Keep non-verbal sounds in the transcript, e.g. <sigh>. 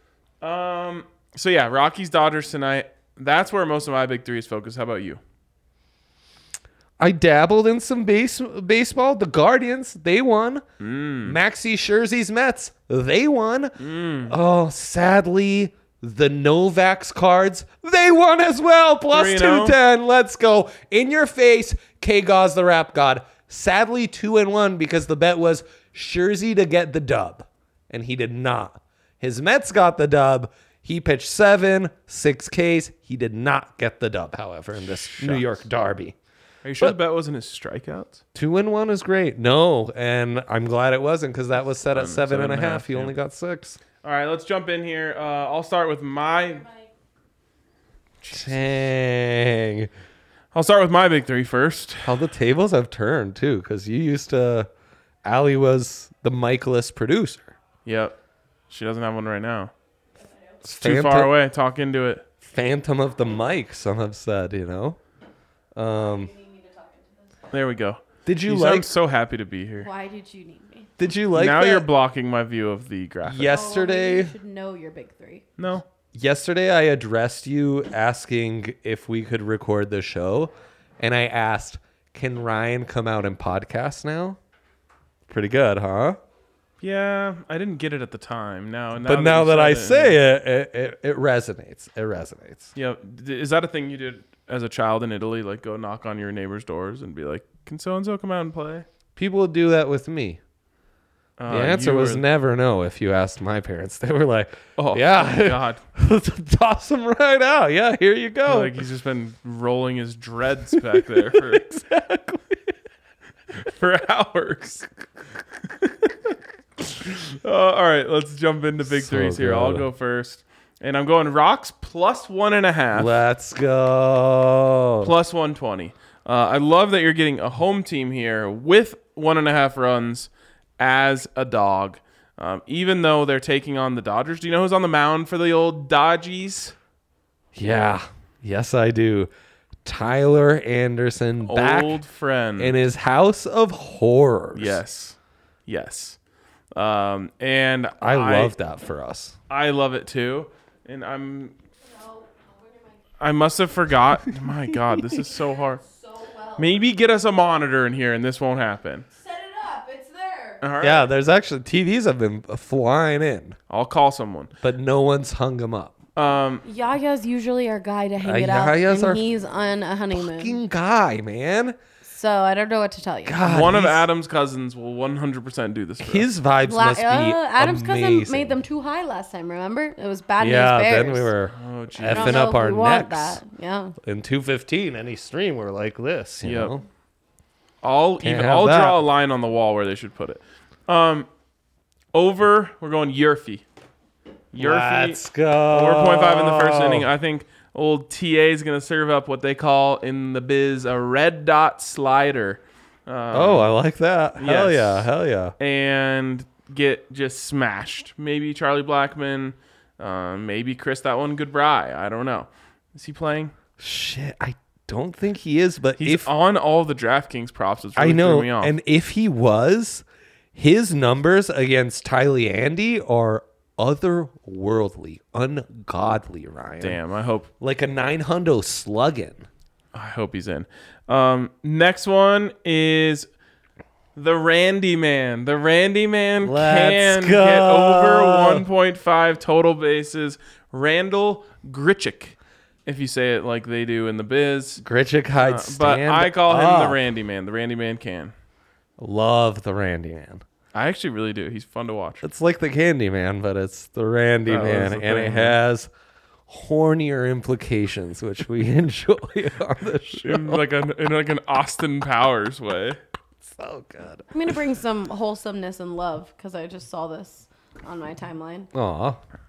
Um. So yeah, Rockies Dodgers tonight. That's where most of my big three is focused. How about you? I dabbled in some base baseball. The Guardians, they won. Maxi Scherzer's Mets, they won. Oh, sadly, the Novak's cards, they won as well. Plus 3-0. 210. Let's go. In your face, K Gauze the rap god. Sadly, two and one because the bet was Scherzer to get the dub. And he did not. His Mets got the dub. He pitched seven, six Ks. He did not get the dub, however, in this New York derby. Are you sure the bet wasn't his strikeouts? Two and one is great. No, and I'm glad it wasn't because that was set at seven and a half. He only got six. All right, let's jump in here. Uh, I'll start with my. Like, Dang. I'll start with my big three first. How the tables have turned too, because you used to. Allie was the micless producer. Yep. She doesn't have one right now. It's Too far away. Talk into it. Phantom of the mic. Some have said, you know. Um, you need me to talk into this. There we go. did you You sound like? so happy to be here. Why did you need me? Did you like? now that you're blocking my view of the graphic. yesterday. Oh, you should know your big three. No. yesterday I addressed you asking if we could record the show, and I asked, "Can Ryan come out and podcast now?" Pretty good, huh? Yeah, I didn't get it at the time. Now, now but now you that said I say it, it, it, it resonates. It resonates. yeah, d- is that a thing you did as a child in Italy? Like, go knock on your neighbors' doors and be like, "Can so and so come out and play?" People would do that with me. Uh, The answer you was were- never no. If you asked my parents, <laughs> they were like, Oh, <laughs> yeah. <laughs> God. "Toss them right out." Yeah, here you go. Like he's just been rolling his dreads back there <laughs> for <laughs> exactly. for hours. <laughs> Uh, all right, let's jump into big So threes here. I'll good. go first, and I'm going rocks plus one and a half, Let's go. plus one twenty. Uh, I love that you're getting a home team here with one and a half runs as a dog. Um, even though they're taking on the Dodgers, do you know who's on the mound for the old Dodgies? Yeah. Yes, I do. Tyler Anderson back Old friend. in his house of horrors. yes, yes. Um, and I, love that for us. I love it too, and I'm No, we're doing I must have forgot. <laughs> My God, this is so hard. so well. Maybe get us a monitor in here, and this won't happen. Set it up. It's there. All right. Yeah, there's actually TVs have been flying in, I'll call someone. but no one's hung them up. Um, Yaya's usually our guy to hang Uh, it out, Yaya's and our he's on a honeymoon. Fucking guy, man. so I don't know what to tell you. God, one of he's- Adam's cousins will 100% do this. For us. his vibes La- must be uh, Adam's amazing. cousin made them too high last time. Remember, it was bad Yeah, news bears. then we were Oh, geez. I don't effing know up if our we want necks. That. Yeah. In 215, any stream, we're like this. You Yep. know? I'll Can't even have I'll that. draw a line on the wall where they should put it. Um, over. We're going Yerfi. Let's Yerfi. go. 4.5 in the first Oh. inning. I think old TA is going to serve up what they call in the biz a red dot slider. Um, Oh, I like that. Hell Yes. yeah. Hell yeah. and get just smashed. Maybe Charlie Blackman, uh, maybe Chris that one Goodbye. I don't know. Is he playing? Shit, I don't think he is, but He's if on all the DraftKings props. It's really I know, threw me off. and if he was, his numbers against Tylee Andy are otherworldly, ungodly, Ryan. Damn, I hope Like a nine hundo slugging. I hope he's in. Um, next one is the Randy Man. The Randy Man Let's can get go. over 1.5 total bases. Randall Grichik, if you say it like they do in the biz. Gritchick Hyde Uh, but I call him the Randy Man. The Randy Man can. Love the Randy Man. I actually really do. He's fun to watch. It's like the Candy Man, but it's the Randy That was Man, the and it thing. has hornier implications, which we <laughs> enjoy on the <laughs> show. In like an in like an Austin Powers way. So good. I'm gonna bring some wholesomeness and love because I just saw this on my timeline. Aw.